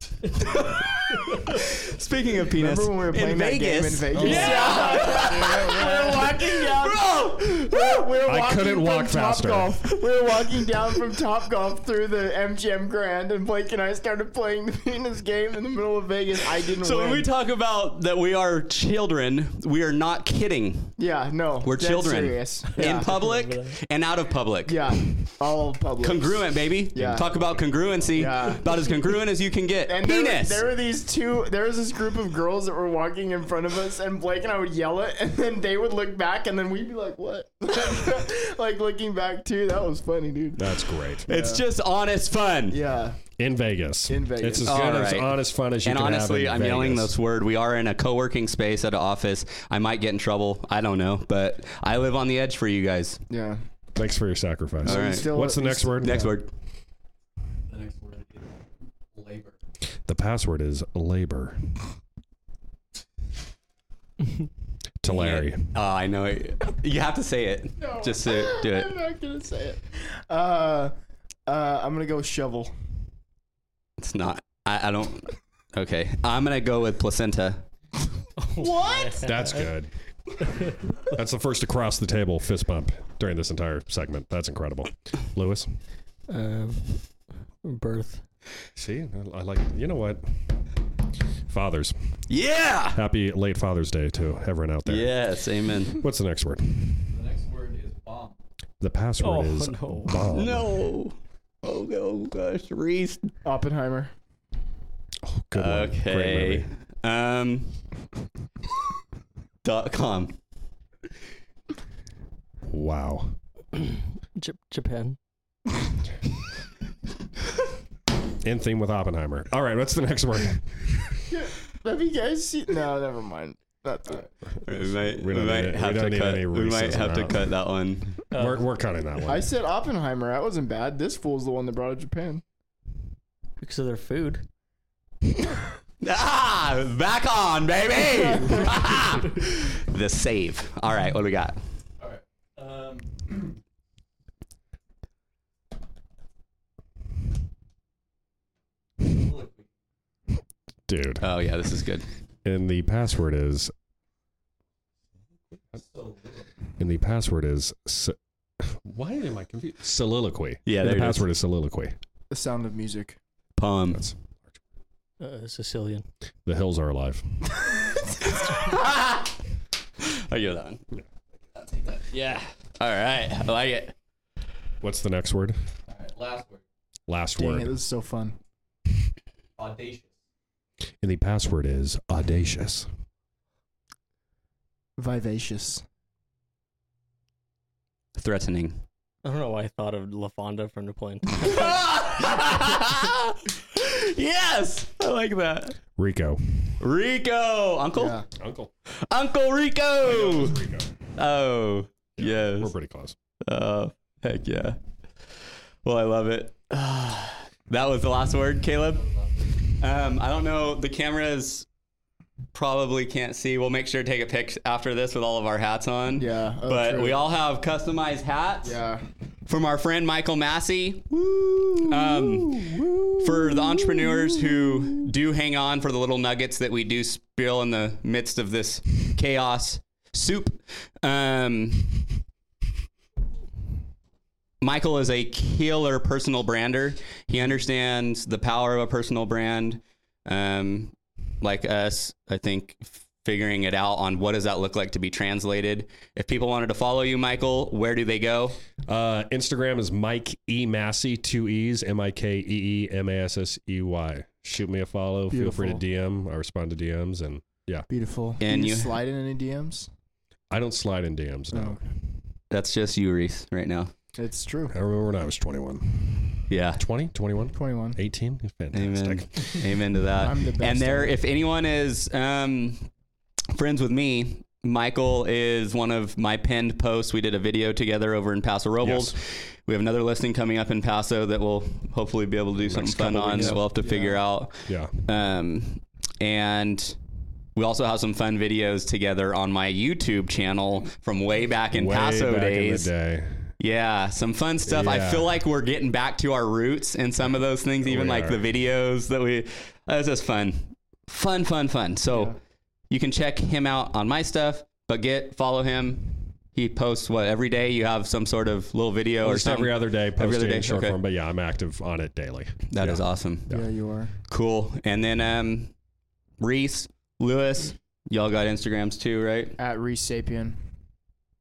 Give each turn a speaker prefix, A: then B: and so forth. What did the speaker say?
A: Speaking of penis,
B: Remember when we were playing
A: in
B: that game
A: Vegas,
B: in Vegas?
A: Yeah.
B: walking down. Bro, we were
C: I
B: walking
C: couldn't
B: from
C: walk faster.
B: Topgolf. We were walking down from Top Golf through the MGM Grand, and Blake and I started playing the penis game in the middle of Vegas. I didn't
A: So
B: win.
A: when we talk about that we are children, we are not kidding.
B: yeah, no,
A: We're
B: dead
A: children
B: Serious. Yeah.
A: in public and out of public.
B: yeah, all public.
A: Congruent, baby.
B: Yeah.
A: Talk about congruency.
B: Yeah.
A: About as congruent as you can get.
B: And there,
A: penis.
B: there were these two. There was this group of girls that were walking in front of us, and Blake and I would yell it, and then they would look back, and then we'd be like, "What?" like looking back too. That was funny, dude.
C: That's great.
A: it's just honest fun.
B: Yeah,
C: In Vegas.
B: In Vegas.
C: It's as
A: All
C: good as
A: right.
C: honest fun as you
A: and
C: can
A: honestly,
C: have
A: I'm
C: in
A: yelling
C: Vegas.
A: this word. We are in a co-working space at an office. I might get in trouble. I don't know, but I live on the edge for you guys.
B: yeah.
C: Thanks for your sacrifice.
A: All right.
B: Still-
C: What's the next word?
A: Next word.
D: The next word is labor.
C: The password is labor. to Larry.
A: Oh, I know it. You have to say it. Just say it. do
B: I'm
A: it.
B: not gonna say it. Uh, uh, I'm gonna go shovel.
A: It's not. I, I don't. Okay, I'm gonna go with placenta.
B: What?
C: That's good. That's the first across the table fist bump during this entire segment. That's incredible. Lewis?
E: Um, birth.
C: See, I- I like, you know what? Fathers.
A: Yeah.
C: Happy late Father's Day to everyone out there.
A: Yes. Amen.
C: What's the next word?
D: The next word is bomb.
C: The password
E: Oh,
C: is
E: no.
C: bomb.
A: No. Oh no, gosh, Reese.
B: Oppenheimer.
C: Good one. Great
A: Okay.
C: movie.
A: Um. dot com.
C: Wow.
E: J- Japan.
C: In theme with Oppenheimer. All right, what's the next word?
B: Have you guys seen? No, never mind. Not that.
A: We might,
C: We
A: we
C: don't
A: might
C: need- we
A: have
C: don't
A: to
C: need
A: cut.
C: any
A: We might
C: Reese's
A: have to
C: now.
A: cut that one.
C: we're, we're cutting that one.
B: I said Oppenheimer. That wasn't bad. This fool's the one that brought up Japan.
E: Because of their food.
A: Ah, back on, baby. the save. All right, what do we got?
D: All right. Um, soliloquy.
C: Dude.
A: Oh yeah, this is good.
C: And the password is
D: Soliloquy.
C: and the password is so- why am I confused? Soliloquy.
A: Yeah,
C: And
A: there
C: the
A: it is.
C: password is soliloquy.
B: The Sound of Music.
A: Poem.
C: That's
E: Uh, Sicilian.
C: the hills are alive.
A: I give that one. Yeah. All right, I like it.
C: What's the next word?
D: All right. Last word.
C: Last
B: Dang
C: word.
B: it, this is so fun.
D: Audacious.
C: And the password is audacious.
B: Vivacious.
A: Threatening.
E: I don't know why I thought of La Fonda from the plane.
A: yes, I like that.
C: Rico.
A: Rico, Uncle,
B: Yeah.
C: Uncle.
A: Uncle Rico.
C: Rico.
A: Oh,
C: We're
A: yes.
C: pretty close.
A: Oh, heck yeah. Well, I love it. that was the last word, Caleb. Um, I don't know. The cameras probably can't see. We'll make sure to take a pic after this with all of our hats on.
B: Yeah, oh,
A: but
B: true.
A: we all have customized hats
B: Yeah.
A: from our friend Michael Massey. Um, for the entrepreneurs who do hang on for the little nuggets that we do spill in the midst of this chaos soup, um, Michael is a killer personal brander. He understands the power of a personal brand. Um, like us, I think figuring it out on what does that look like to be translated. If people wanted to follow you, Michael, where do they go?
C: Uh, Instagram is Mike E Massey, two E's, M I K E E M A S S E Y. Shoot me a follow. Feel free to DM. I respond to DMs, and yeah,
B: Beautiful.
A: And
B: Can you,
A: you-
B: slide in any DMs?
C: I don't slide in DMs now.
A: That's just you, Reese, right now.
B: It's true.
C: I remember when I was 21.
A: Yeah.
C: 20, 21,
B: 21.
C: 18. Fantastic.
A: Amen. Amen to
C: Uh,
A: that.
B: Uh, I'm the best
A: and there,
B: at it.
A: if anyone is um, friends with me, Michael is one of my pinned posts. We did a video together over in Paso Robles. We have another listing coming up in Paso that we'll hopefully be able to do something fun
C: couple
A: on
C: weeks.
A: that we'll have to figure out.
C: Yeah.
A: Um, and We also have some fun videos together on my YouTube channel from way back in
C: Way
A: Paso
C: back
A: days.
C: in the day.
A: Yeah, some fun stuff. I
C: Yeah. Oh,
A: feel like we're getting back to our roots in some of those things, even
C: We
A: like
C: are.
A: the videos that we. That was just fun. Fun, fun, fun. So you can check him out on my stuff, but get, follow him. He posts what every day you have some sort of little video or
C: Or
A: something.
C: every other day,
A: Every
C: posting
A: other day,
C: in short
A: okay.
C: form. But yeah, I'm active on it daily.
A: That is
C: yeah.
A: awesome.
B: Yeah, you are.
A: Cool. And then um, Reese, Lewis, y'all got Instagrams too, right?
B: At Reese Sapien.